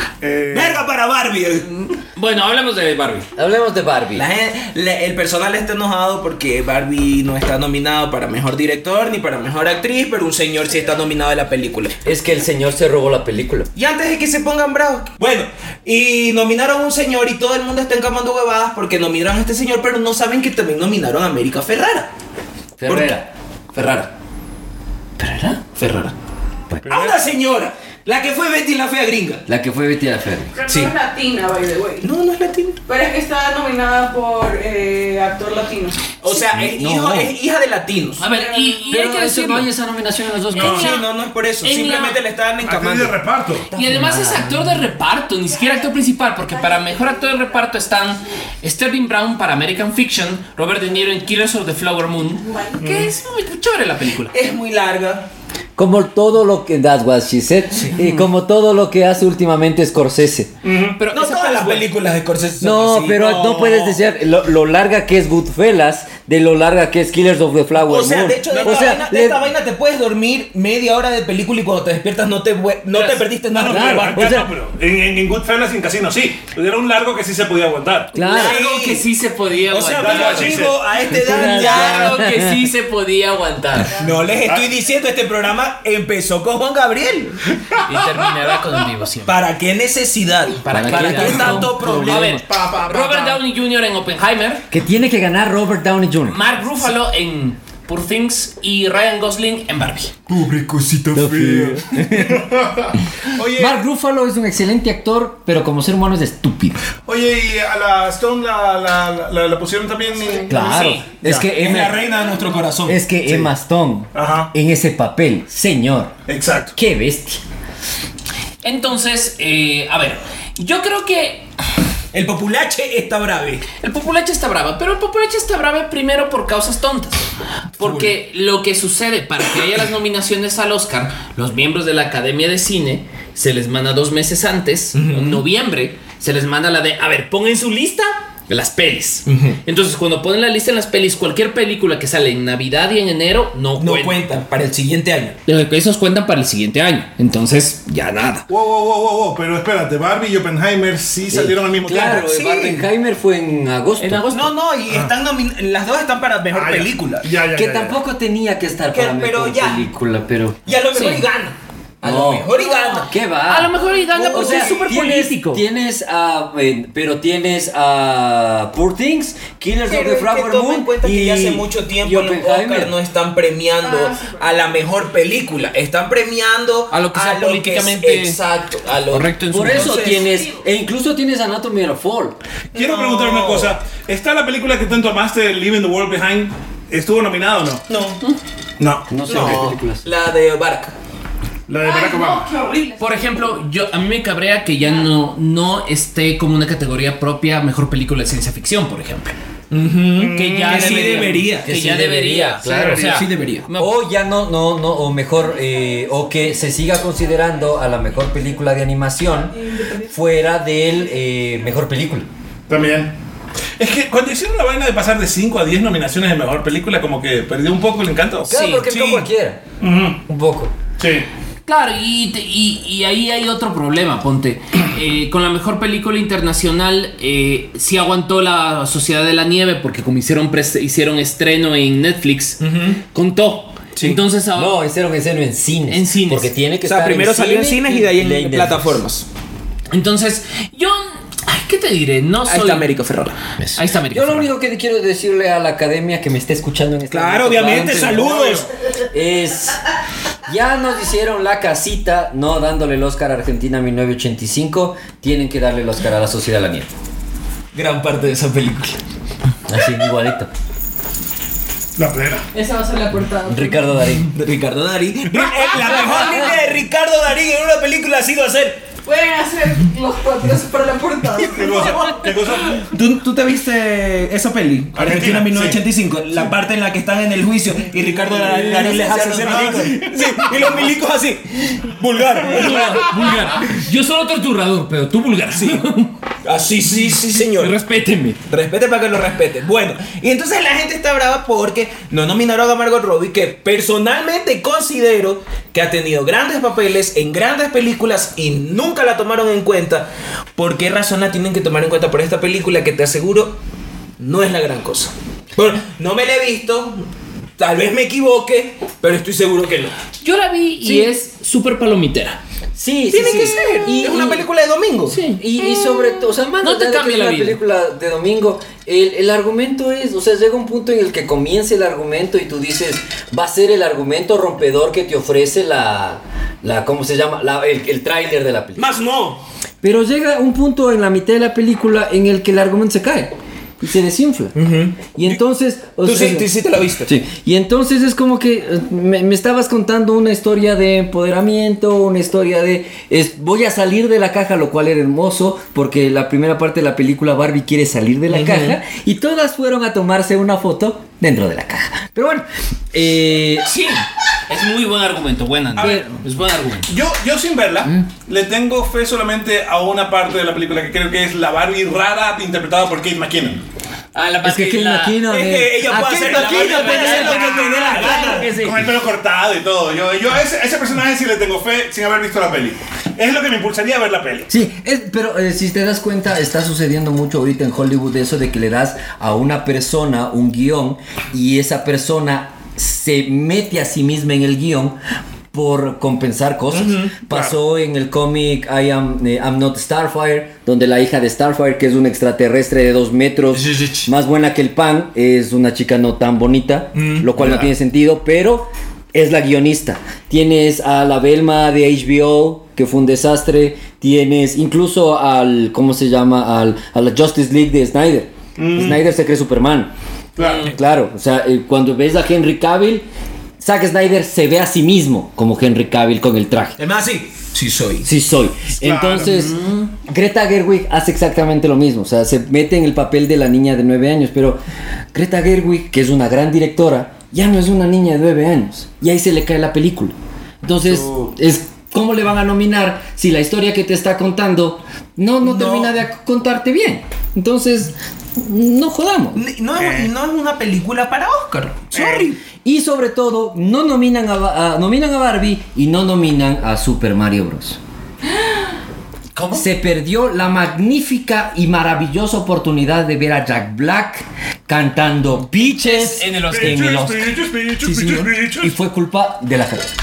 eh, Verga para Barbie. Bueno, hablemos de Barbie. Hablemos de Barbie. La gen- la- el personal este está enojado porque Barbie no está nominado para mejor director ni para mejor actriz, pero un señor sí está nominado en la película. Es que el señor se robó la película. Y antes de que se pongan bravos. Bueno, y nominaron a un señor y todo el mundo está encamando huevadas porque nominaron a este señor, pero no saben que también nominaron a América Ferrara. ¿Por Ferrera. qué? Ferrara. ¿Ferrera? Ferrara. A una señora, la que fue Betty la fea gringa. La que fue Betty la Ferry. Pero Sí. no es latina, by the way. No, no es latina. Pero es que está nominada por eh, actor latino. O sea, es, No. hijo- es hija de latinos. A ver, y, y hay Pero que eso no decirlo. Eh, hay esa nominación en los dos No, casos. sí, no, no es por eso. en la- Simplemente le estaban Actriz encamando. de reparto. Y además es actor de reparto, ni siquiera actor principal, porque para mejor actor de reparto están Sterling Brown para American Fiction, Robert De Niro en Killers of the Flower Moon, que es muy muy chévere la película. Es muy larga. Como todo lo que. That's what she said. Y como todo lo que hace últimamente Scorsese. Pero No esa todas fue- las películas de Scorsese son No, así. pero no. puedes decir lo, lo larga que es Goodfellas de lo larga que es Killers of the Flower O sea, Moon. de hecho, de, O esta, sea, vaina, de le- esta vaina te puedes dormir media hora de película y cuando te despiertas no te, vue- no te perdiste nada. claro. Acá o sea- no, pero en, en, en Goodfellas y en Casino sí. Era un largo que sí se podía aguantar. Claro. Algo que sí se podía O sea, aguantar. Claro, pero sí, chico, a este edad ya... Algo que sí se podía aguantar. No Ah. les estoy diciendo, este programa empezó con Juan Gabriel. Y terminará con vivo siempre. ¿Para qué necesidad? ¿Para qué ¿Para qué tanto problema? A ver, Pa, pa, pa, Robert pa. Downey Jr. en Oppenheimer, Que tiene que ganar Robert Downey Jr. Mark Ruffalo en Poor Things y Ryan Gosling en Barbie. Pobre cosita Oye, Mark Ruffalo es un excelente actor, pero como ser humano es estúpido. oye, y a la Stone la, la, la, la- la pusieron también. en- Claro. Sí. Es Ya, que es la Emma, reina de nuestro corazón. es que Emma Stone Ajá. en ese papel, señor, Exacto. qué bestia. Entonces, eh, a ver, yo creo que El populache está brave. El populacho está brava, pero el populacho está brava primero por causas tontas. Porque lo que sucede para que haya las nominaciones al Oscar, los miembros de la Academia de Cine se les manda dos meses antes, en noviembre, se les manda la de, a ver, pongan su lista las pelis. Entonces, cuando ponen la lista en las pelis, cualquier película que sale en Navidad y en enero no, No cuenta. cuentan para el siguiente año. Eh, Esos cuentan para el siguiente año. Entonces, ya nada. Wow, wow, wow, wow, wow, pero espérate, Barbie y Oppenheimer sí salieron al mismo Claro, tiempo. Sí. Barbenheimer fue en agosto. En agosto. No, no, y están nomin- las dos están para mejor Ah, ya. película. Ya, ya, que ya, ya. tampoco tenía que estar Que- para pero mejor ya. película, pero Y a lo mejor Sí. y gana. A lo No. mejor y gana. qué va. A lo mejor y O- gana o porque sea, es súper tienes- político. Tienes a eh, pero tienes a Poor Things, Killers Pero of the es que Flower toma Moon en cuenta que y- ya hace mucho y tiempo los Oppenheimer. Oscar no están premiando Ah, sí. a la mejor película, están premiando A lo que sea es- políticamente exacto, a lo correcto en su Por eso Entonces, tienes e incluso tienes Anatomy of a Fall. Quiero No. preguntar una cosa. ¿Está la película que tanto amaste, Leaving the World Behind? ¿Estuvo nominada o no? no, No. No sé qué no, películas. la de Barca. La de Barack Ay, Obama. no, qué horrible. Por ejemplo, yo a mí me cabrea que ya no, no esté como una categoría propia mejor película de ciencia ficción, por ejemplo. Que ya Que sí debería. Que, Que ya sí debería, debería, claro. sí debería. o sea, Sí debería. me- O ya no, no, no, o mejor, eh, o que se siga considerando a la mejor película de animación fuera del eh, mejor película. También. Es que cuando hicieron la vaina de pasar de 5 a 10 nominaciones de mejor película, como que perdió un poco el encanto. Claro, Sí, porque es sí. como cualquiera. Ujú. Un poco. Sí. Claro, y, te- y- y ahí hay otro problema, ponte. Eh, con la mejor película internacional eh, sí aguantó la Sociedad de la Nieve porque como hicieron, pres- hicieron estreno en Netflix, contó. Entonces ahora... No, hicieron estreno en cines. En cines. Porque tiene que O sea, estar primero salió en cine cines y de ahí en Netflix. plataformas. Entonces, yo... ay, ¿Qué te diré? No soy... Ahí está Américo Ferrara. Ahí está América Yo lo Ferrara. único que quiero decirle a la academia que me está escuchando en este Claro, momento, obviamente, claramente, saludos. Es. Ya nos hicieron la casita, no dándole el Oscar a Argentina 1985. Tienen que darle el Oscar a la Sociedad de la Nieve. Gran parte de esa película. Así, igualito. La plena. Esa va a ser la portada. Ricardo Darín. Ricardo Darín. Ri- eh, La mejor línea de Ricardo Darín en una película ha sido hacer. Pueden hacer los patrones para la portada. ¿Qué cosa? ¿Qué cosa? ¿Tú, tú te viste esa peli? Argentina Argentina, 1985. La parte en la que están en el juicio y Ricardo Dar- Darín les hace hacer milicos. Sí, y los milicos así. Vulgar. Vulgar, vulgar. Yo solo torturador, pero tú vulgar. Sí. Así, sí, sí, señor. Respéteme. Respete para que lo respete. Bueno, y entonces la gente está brava porque no nominaron a Margot Robbie, que personalmente considero que ha tenido grandes papeles en grandes películas y nunca la tomaron en cuenta. ¿Por qué razón la tienen que tomar en cuenta por esta película que te aseguro no es la gran cosa? Bueno, no me la he visto, tal vez me equivoque, pero estoy seguro que no. Yo la vi y es súper palomitera. Sí, sí, Tiene sí. que ser, Y- es una y- película de domingo. Y, y sobre todo, o sea, más No allá te de que cambia es la una vida. película de domingo, el, el argumento es, o sea, llega un punto en el que comienza el argumento y tú dices, va a ser el argumento rompedor que te ofrece la, la ¿cómo se llama? La- el, el tráiler de la película. Más no. Pero llega un punto en la mitad de la película en el que el argumento se cae y se desinfla. Y entonces, o Tú sí, sea, tú sí te la viste. Oh, Sí, y entonces es como que eh, me, me estabas contando una historia de empoderamiento, una historia de es, voy a salir de la caja, lo cual era hermoso, porque la primera parte de la película Barbie quiere salir de la caja, y todas fueron a tomarse una foto dentro de la caja. Pero bueno, eh, Sí. Es muy buen argumento, buena. A ver. Es buen argumento. Yo, yo sin verla, ¿Mm? le tengo fe solamente a una parte de la película que creo que es la Barbie rara interpretada por Kate McKinnon. Ah, la es que Kate McKinnon Es es- que ella ¿a puede Kate hacer la McKinnon Barbie puede hacer lo que rara? te dé la gana? Con el pelo cortado y todo. Yo, yo a, ese, a ese personaje sí le tengo fe sin haber visto la peli. Es lo que me impulsaría a ver la peli. Sí, es- pero eh, si te das cuenta, está sucediendo mucho ahorita en Hollywood eso de que le das a una persona un guión y esa persona se mete a sí misma en el guión por compensar cosas. Pasó en el cómic I Am eh, I'm Not Starfire, donde la hija de Starfire, que es un extraterrestre de dos metros, Sí, sí, sí. más buena que el pan, es una chica no tan bonita, Mm. lo cual no tiene sentido, pero es la guionista. Tienes a la Belma de HBO, que fue un desastre. Tienes incluso al, ¿cómo se llama? Al, a la Justice League de Snyder. Mm. Snyder se cree Superman. Claro. Claro, o sea, eh, cuando ves a Henry Cavill, Zack Snyder se ve a sí mismo como Henry Cavill con el traje. Es más, sí. Sí soy. Sí soy. Claro. Entonces, Greta Gerwig hace exactamente lo mismo. O sea, se mete en el papel de la niña de nueve años. Pero Greta Gerwig, que es una gran directora, ya no es una niña de nueve años. Y ahí se le cae la película. Entonces, es ¿cómo le van a nominar si la historia que te está contando no, no, No. termina de contarte bien? Entonces, no jodamos. Ni- No es, no es una película para Oscar. Sorry. Eh, Y sobre todo, no nominan a, Ba- a- nominan a Barbie y no nominan a Super Mario Bros. ¿Cómo? Se perdió la magnífica y maravillosa oportunidad de ver a Jack Black cantando Bitches En el Oscar. en el Oscar. Pichus, pichus, Sí, pichus, señor. pichus. Y fue culpa de la,